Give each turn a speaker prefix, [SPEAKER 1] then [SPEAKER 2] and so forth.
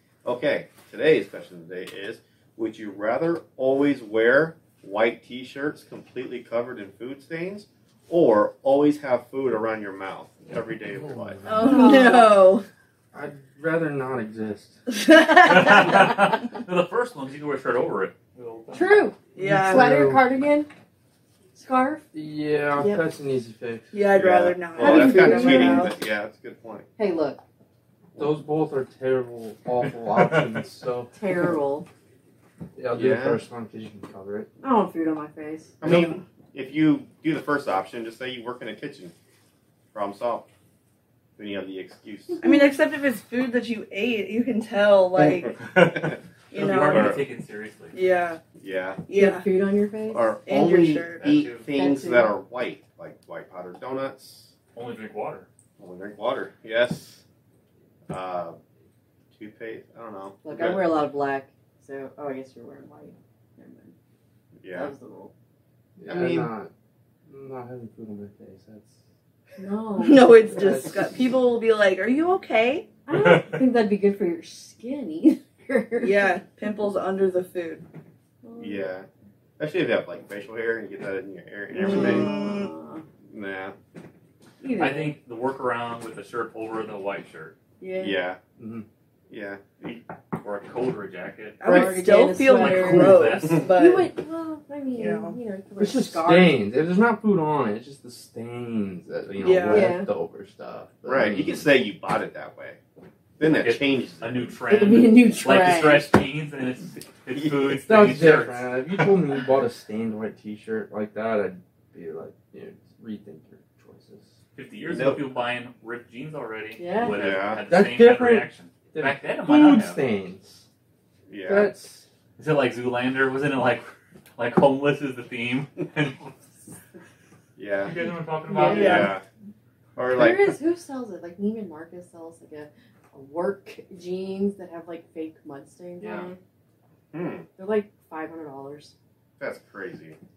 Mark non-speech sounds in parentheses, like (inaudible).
[SPEAKER 1] Okay, today's question of the day is Would you rather always wear white t shirts completely covered in food stains or always have food around your mouth every day of your life?
[SPEAKER 2] Oh
[SPEAKER 3] no.
[SPEAKER 4] I'd rather not exist.
[SPEAKER 3] (laughs)
[SPEAKER 5] (laughs) No, the first ones you can wear a shirt over (laughs) it.
[SPEAKER 2] True.
[SPEAKER 3] yeah.
[SPEAKER 2] Sweater,
[SPEAKER 4] True.
[SPEAKER 2] cardigan, scarf.
[SPEAKER 4] Yeah,
[SPEAKER 2] Yep.
[SPEAKER 4] that's an easy fix.
[SPEAKER 3] Yeah, I'd
[SPEAKER 1] Yeah.
[SPEAKER 3] rather not.
[SPEAKER 1] Well, that's kind
[SPEAKER 2] Having
[SPEAKER 1] of
[SPEAKER 2] food around your
[SPEAKER 1] cheating,
[SPEAKER 2] mouth.
[SPEAKER 1] but yeah, that's a good point.
[SPEAKER 2] Hey, look,
[SPEAKER 4] Those both are terrible, awful options. So
[SPEAKER 2] terrible.
[SPEAKER 4] yeah, I'll do
[SPEAKER 1] Yeah.
[SPEAKER 4] the first one because you can cover it.
[SPEAKER 2] (laughs) I don't want food on my face.
[SPEAKER 1] I mean, if you do the first option, just say you work in a kitchen. Problem solved. Then you have the excuse.
[SPEAKER 3] I mean, except if it's food that you ate, you
[SPEAKER 1] (laughs)
[SPEAKER 3] can tell, like, you
[SPEAKER 5] It'll be hard
[SPEAKER 3] know.
[SPEAKER 5] to take it seriously.
[SPEAKER 3] Yeah.
[SPEAKER 1] yeah.
[SPEAKER 2] You
[SPEAKER 3] Yeah.
[SPEAKER 2] have food on your face.
[SPEAKER 1] Or
[SPEAKER 3] And your
[SPEAKER 1] only
[SPEAKER 3] shirt.
[SPEAKER 5] That too.
[SPEAKER 1] eat things
[SPEAKER 2] That too.
[SPEAKER 1] that are white, like white powdered donuts.
[SPEAKER 5] Only drink water.
[SPEAKER 1] Only drink water. Yes. Uh, toothpaste. I don't know.
[SPEAKER 2] Look,
[SPEAKER 1] But-
[SPEAKER 2] I wear a lot of black, so oh, I guess you're wearing white. Never mind. That
[SPEAKER 1] Yeah.
[SPEAKER 2] was the rule.
[SPEAKER 1] I
[SPEAKER 4] I
[SPEAKER 1] mean-
[SPEAKER 4] mean, not, uh, not having food on my face. That's
[SPEAKER 2] No,
[SPEAKER 3] (laughs)
[SPEAKER 2] (laughs)
[SPEAKER 3] No, it's disgust. People will be like, "Are you okay?"
[SPEAKER 2] I don't think that'd be good for your skin either. (laughs)
[SPEAKER 3] Yeah, (laughs) pimples under the food.
[SPEAKER 1] Yeah. Especially if you have like facial hair and you get that in your hair and everything.
[SPEAKER 2] Uh,
[SPEAKER 1] Nah.
[SPEAKER 2] either
[SPEAKER 5] I think the workaround with the shirt over the white shirt
[SPEAKER 2] way. Yeah.
[SPEAKER 1] Yeah.
[SPEAKER 5] Mm-hmm.
[SPEAKER 4] Mhm.
[SPEAKER 1] Yeah.
[SPEAKER 5] or a coat or a jacket.
[SPEAKER 3] I would
[SPEAKER 2] Right.
[SPEAKER 3] still feel
[SPEAKER 2] Like,
[SPEAKER 3] like
[SPEAKER 5] cool
[SPEAKER 3] gross,
[SPEAKER 5] vest.
[SPEAKER 3] but
[SPEAKER 2] you would. Well, I mean,
[SPEAKER 3] You know.
[SPEAKER 2] you know, you could wear
[SPEAKER 4] it's
[SPEAKER 2] a
[SPEAKER 4] just
[SPEAKER 2] scarf.
[SPEAKER 4] stains. If there's not food on it, it's just the stains that you know
[SPEAKER 3] Yeah.
[SPEAKER 4] leftover stuff. But, I
[SPEAKER 1] Right.
[SPEAKER 4] mean,
[SPEAKER 1] You can say you bought it that way. Then that
[SPEAKER 5] It-
[SPEAKER 1] changes.
[SPEAKER 5] A
[SPEAKER 1] (laughs)
[SPEAKER 5] new trend.
[SPEAKER 2] It'd be a new
[SPEAKER 5] Like the
[SPEAKER 2] trend.
[SPEAKER 5] stretch jeans and it's, it's
[SPEAKER 1] Yeah.
[SPEAKER 5] food.
[SPEAKER 4] It's not
[SPEAKER 5] stained shirts.
[SPEAKER 4] different. If you told me you bought a stained white T-shirt like that, I'd be like, dude, rethink your choices.
[SPEAKER 5] Fifty years
[SPEAKER 1] No.
[SPEAKER 5] ago, people buying ripped jeans already
[SPEAKER 2] Yeah.
[SPEAKER 5] would have
[SPEAKER 1] Yeah.
[SPEAKER 5] had the
[SPEAKER 4] That's
[SPEAKER 5] same Kind
[SPEAKER 4] different.
[SPEAKER 5] of reaction. Back then, it might not
[SPEAKER 4] Food
[SPEAKER 5] have.
[SPEAKER 4] stains.
[SPEAKER 1] Yeah.
[SPEAKER 4] That's
[SPEAKER 5] Is it like Zoolander? Wasn't it like like homeless is the theme? (laughs) you guys know
[SPEAKER 1] (laughs) Yeah.
[SPEAKER 5] what I'm talking about?
[SPEAKER 2] Yeah.
[SPEAKER 1] Yeah. Or like
[SPEAKER 2] there is who sells it? Like Neiman Marcus sells like a, a work jeans that have like fake mud stains
[SPEAKER 5] Yeah.
[SPEAKER 2] on them.
[SPEAKER 1] hmm,
[SPEAKER 2] They're like five hundred dollars.
[SPEAKER 1] that's crazy.